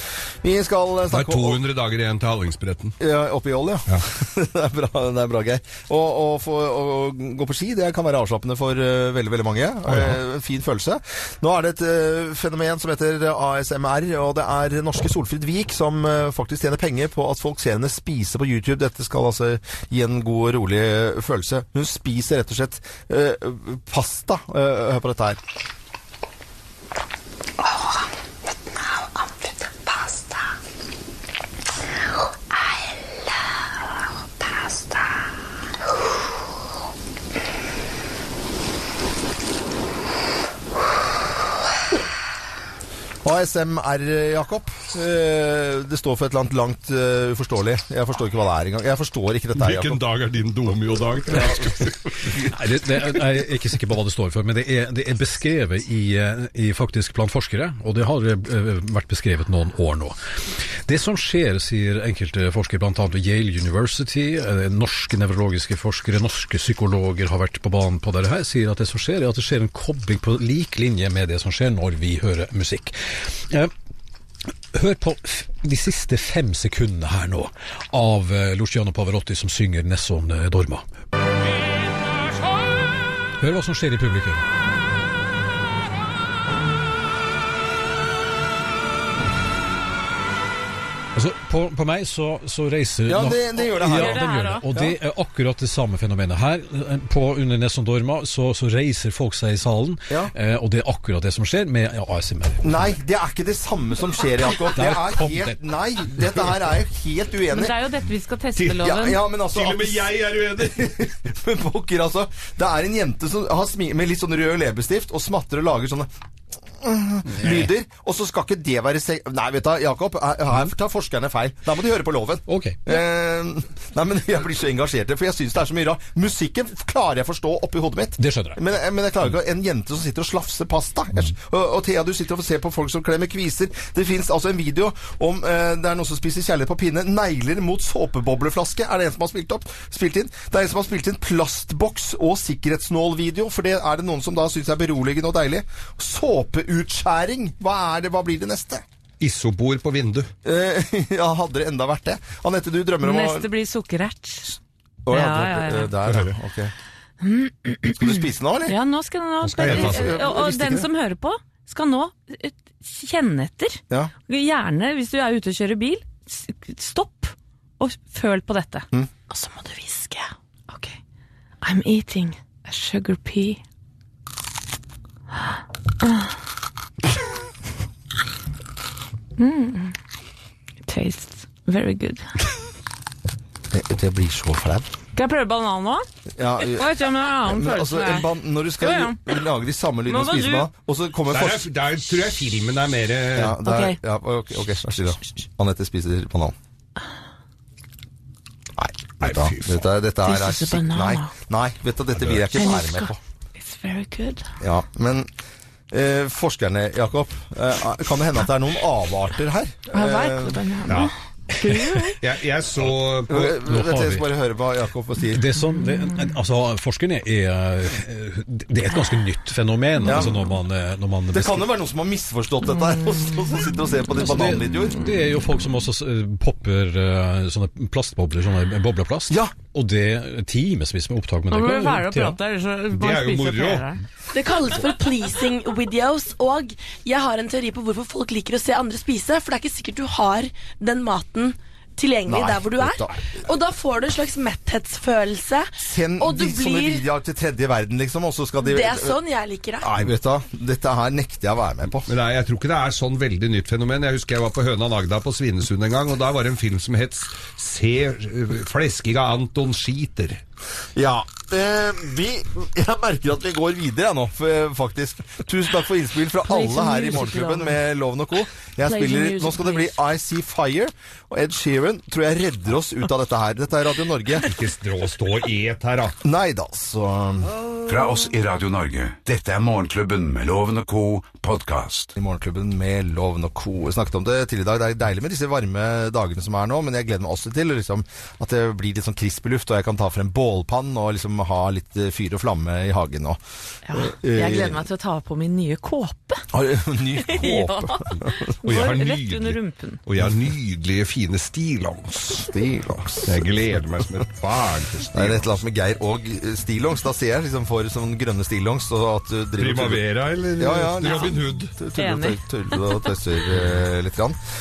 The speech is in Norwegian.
Vi skal eh, Det er snakke om 200 dager igjen til Hallingsbretten. Ja, Oppe i Ål, ja. det, er bra, det er bra, Geir. Og, og få- å- å gå på ski det kan være avslappende for eh, veldig veldig mange. Eh, fin følelse. Nå er det et eh, fenomen som heter eh, ASMR, og det er norske Solfrid Vik som eh, faktisk tjener penger på at folk ser henne spise på YouTube. Dette skal altså gi en god, rolig eh, følelse. Hun spiser rett og slett eh, pasta. Eh, hør på dette her. ASMR, Jakob. Eh, det står for et eller annet langt eh, uforståelig. Jeg forstår ikke hva det er engang. Jeg forstår ikke dette her, Jakob. Hvilken dag er din domio-dag? Nei, det, det, er- jeg er ikke sikker på hva det står for, men det er, det er beskrevet i, eh, i faktisk blant forskere, og det har eh, vært beskrevet noen år nå. Det som skjer, sier enkelte forskere, bl.a. ved Yale University, eh, norske nevrologiske forskere, norske psykologer har vært på banen på dette her, sier at det som skjer, er at det skjer en kobling på lik linje med det som skjer når vi hører musikk. Eh, Hør på f- de siste fem sekundene her nå av eh, Luciano Pavarotti som synger Nesson eh, Dorma. Hør hva som skjer i publikum. Altså, på, på meg så, så reiser Ja, nå- det- det gjør det her Ja, også. den gjør det. Og det er akkurat det samme fenomenet her. eh, På Under Nesson Dorma så, så reiser folk seg i salen, Ja. eh, og det er akkurat det som skjer med ASMR. Nei, det er ikke det samme som skjer, Jakob. Det Der er kom helt, den. nei, dette her er jeg helt Men uenig det i. er jo dette vi skal teste, Ja, Loven. ja, men altså jeg er uenig! Men pokker, altså. Det er en jente som har smi med litt sånn rød leppestift og smatter og lager sånne lyder. Og så skal ikke det være se... Nei, vet du, Jakob. Her her tar forskerne feil. Da må de høre på loven. Ok. Eh, nei, men jeg blir så engasjert, i det, for jeg syns det er så mye rart. Musikken klarer jeg å forstå oppi hodet mitt. Det skjønner jeg. Mm. Men, men jeg klarer ikke å- en jente som sitter og slafser pasta. Jeg skj- Og, og Thea, du sitter og ser på folk som klemmer kviser. Det fins altså en video om eh, det er noen som spiser kjærlighet på pinne. Negler mot såpebobleflaske er det en som har spilt, opp, spilt inn. Det er en som har spilt inn plastboks og sikkerhetsnålvideo, for det er det noen som da syns er beroligende og deilig. Såpeutskjæring, hva er det, hva blir det neste? Isobor på vindu. Eh, ja, hadde det enda vært det? Anette, du drømmer om Neste blir sukkerert. Å, ja, Ja, det- ja, ja. eh, Der, ja. Ok. Skal du spise nå, eller? Ja, nå skal den nå, Eh, skal jeg ta seg. og, og den som hører på, skal nå eh, kjenne etter. Ja. Gjerne, hvis du er ute og kjører bil, s- stopp og føl på dette. Mm. Og så må du hviske. Ok. I'm eating a sugar pea. Mm. Tastes very good. Det, det blir så flaut. Skal jeg prøve banan nå? Ja, Jeg vet ikke om jeg har en annen Men altså, følelse. en ban når du skal Ja, lage de samme lydene Nå og må spise du- med, og så kommer Der, er, forskjell... der tror jeg filmen er mer Ja, der, Ok. ja, ok, ok, vær så snill. Anette spiser banan. Nei, vet du hva, fy faen. dette, er- dette her er Spiser skikk- banan, Nei, da. nei, vet du, dette vil jeg ikke Jeg være med elsker. på. It's very good. Ja, men eh, forskerne, Jakob, eh, kan det hende at det er noen avarter her? I like the banana. ja. jeg, jeg så på Eh, Nå Vet har du, jeg vi- skal bare høre hva Jakob sier. Det som, det, altså, forskerne er Det er et ganske nytt fenomen. Ja. Altså når man, eh, når man Det kan beskri- jo være noen som har misforstått dette her, og så- og så sitter og ser på de Altså, bananvideoer. det, det er jo folk som også eh, popper eh, sånne plastbobler, sånne bobleplast. Ja. Og det er timevis med opptak. Men Nå det må vi kan jo- være og Thea, prate, ellers så Det bare er jo spiser moro. flere. Det kalles for pleasing videos, og jeg har en teori på hvorfor folk liker å se andre spise, for det er ikke sikkert du har den maten tilgjengelig Nei, der hvor du er. dette- Og da får du en slags metthetsfølelse, Send og du de, sånne blir videoer til tredje verden, liksom, og så skal de Det er sånn jeg liker det. Nei, vet du, hva, dette her nekter jeg å være med på. Men nei, jeg tror ikke det er sånn veldig nytt fenomen. Jeg husker jeg var på Høna Nagda på Svinesund en gang, og da var det en film som het Se eh, fleskinga øh, Anton skiter. Ja. Eh, vi, jeg merker at vi går videre jeg, nå, f- faktisk. Tusen takk for innspill fra Play alle some her i music, Morgenklubben Loven. med Loven og Co. Jeg Play spiller, some music, nå skal det bli I See Fire, og Ed Sheeran tror jeg redder oss ut av dette her. Dette er Radio Norge. Ikke stå og et her, da. Nei da, så Fra oss i Radio Norge, dette er Morgenklubben med Loven og Co. podkast. I Morgenklubben med Loven og Co. Jeg snakket om det tidligere i dag. Det er deilig med disse varme dagene som er nå, men jeg gleder meg også til liksom, at det blir litt sånn krisp i luft, og jeg kan ta frem bålpann og liksom ha litt eh, fyr og flamme i hagen nå. Jeg gleder meg til å ta på min nye kåpe. Har du ny Ja. kåpe? Og jeg har Rett under rumpen. Og jeg har nydelige, fine stillongs. Stillongs. Jeg gleder meg som et barn til Det er et stillongs. eller annet med Geir og eh, stillongs. Da ser jeg liksom for sånn grønne stillongs. Og at du driver Primavera eller ja, ja, litt Robin sånn Hood? tu- Tuller og, Enig. tøy- tuller og tøyser eh, litt. Grann.